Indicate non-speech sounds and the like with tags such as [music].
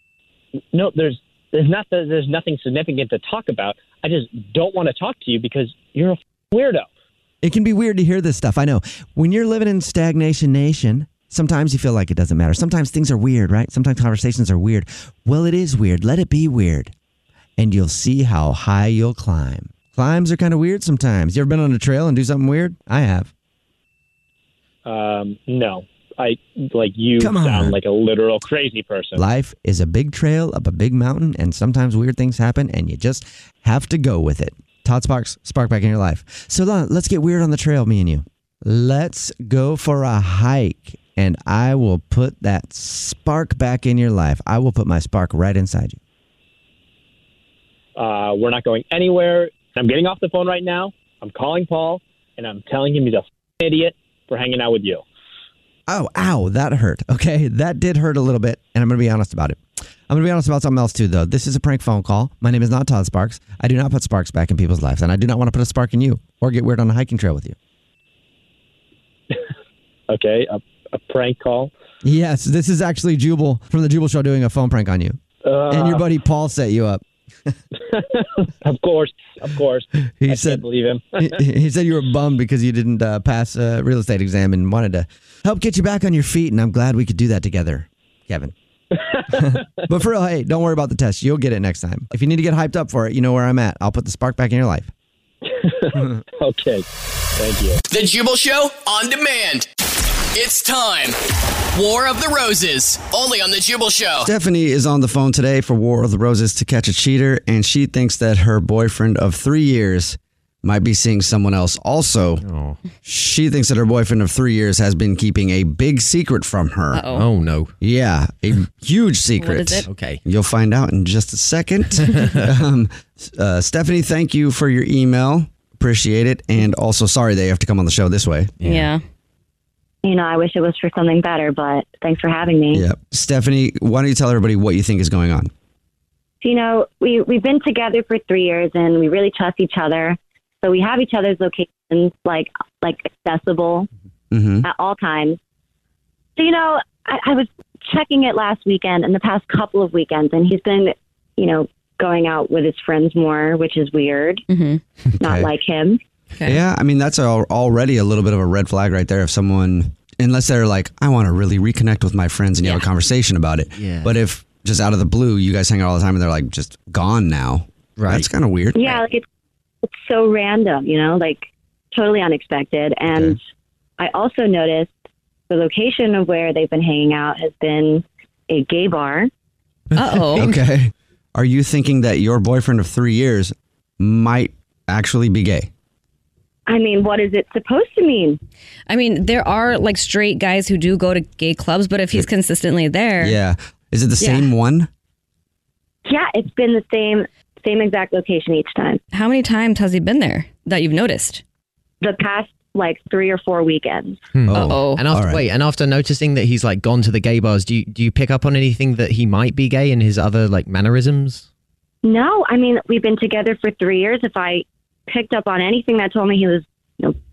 No, there's there's not there's nothing significant to talk about. I just don't want to talk to you because you're a weirdo. It can be weird to hear this stuff. I know. When you're living in stagnation nation, sometimes you feel like it doesn't matter. Sometimes things are weird, right? Sometimes conversations are weird. Well, it is weird. Let it be weird. And you'll see how high you'll climb. Climbs are kind of weird sometimes. You ever been on a trail and do something weird? I have. Um, no, I like you Come on. sound like a literal crazy person. Life is a big trail up a big mountain, and sometimes weird things happen, and you just have to go with it. Todd Sparks, spark back in your life. So Lon, let's get weird on the trail, me and you. Let's go for a hike, and I will put that spark back in your life. I will put my spark right inside you. Uh, we're not going anywhere. I'm getting off the phone right now. I'm calling Paul and I'm telling him he's a f***ing idiot for hanging out with you. Oh, ow, that hurt. Okay, that did hurt a little bit, and I'm going to be honest about it. I'm going to be honest about something else too, though. This is a prank phone call. My name is not Todd Sparks. I do not put sparks back in people's lives, and I do not want to put a spark in you or get weird on a hiking trail with you. Okay, a, a prank call. [laughs] Yes, this is actually Jubal from the Jubal Show doing a phone prank on you. Uh, and your buddy Paul set you up. Of course, of course. He I can't said- believe him. [laughs] he, he said you were bummed because you didn't uh, pass a real estate exam and wanted to help get you back on your feet. And I'm glad we could do that together, Kevin. [laughs] but for real, hey, don't worry about the test. You'll get it next time. If you need to get hyped up for it, you know where I'm at. I'll put the spark back in your life. [laughs] okay, thank you. The Jubal Show on demand. It's time. War of the Roses, only on The Jubal Oh. Show. Stephanie is on the phone today for War of the Roses to catch a cheater, and she thinks that her boyfriend of three years might be seeing someone else. Also, Oh. she thinks that her boyfriend of three years has been keeping a big secret from her. Uh-oh. Oh, no. Yeah, a huge secret. What is it? Okay. You'll find out in just a [laughs] second. um, uh, Stephanie, thank you for your email. Appreciate it. And also, sorry that you have to come on the show this way. Yeah. You know, I wish it was for something better, but thanks for having me. Yep. Stephanie, why don't you tell everybody what you think is going on? So, you know, we, we've been together for three years and we really trust each other. So we have each other's locations like like accessible Mm-hmm. at all times. So, you know, I, I was checking it last weekend and the past couple of weekends, and he's been, you know, going out with his friends more, which is weird. Mm-hmm. Not Okay. like him. Yeah, I mean that's al already a little bit of a red flag right there. If someone, unless they're like, I want to really reconnect with my friends and you have a conversation about it. Yeah. But if just out of the blue, you guys hang out all the time and they're like just gone now. Right. That's kind of weird. Yeah, like it's it's so random, you know, like totally unexpected. And I also noticed the location of where they've been hanging out has been a gay bar. [laughs] okay. Are you thinking that your boyfriend of three years might actually be gay? I mean, what is it supposed to mean? I mean, there are like straight guys who do go to gay clubs, but if he's consistently there, Yeah. Is it the Yeah. same one? Yeah, it's been the same same exact location each time. How many times has he been there that you've noticed? The past like three or four weekends. Uh-oh. And after wait, and after noticing that he's like gone to the gay bars, do you do you pick up on anything that he might be gay in his other like mannerisms? No, I mean we've been together for three years. If I picked up on anything that told me he was you know,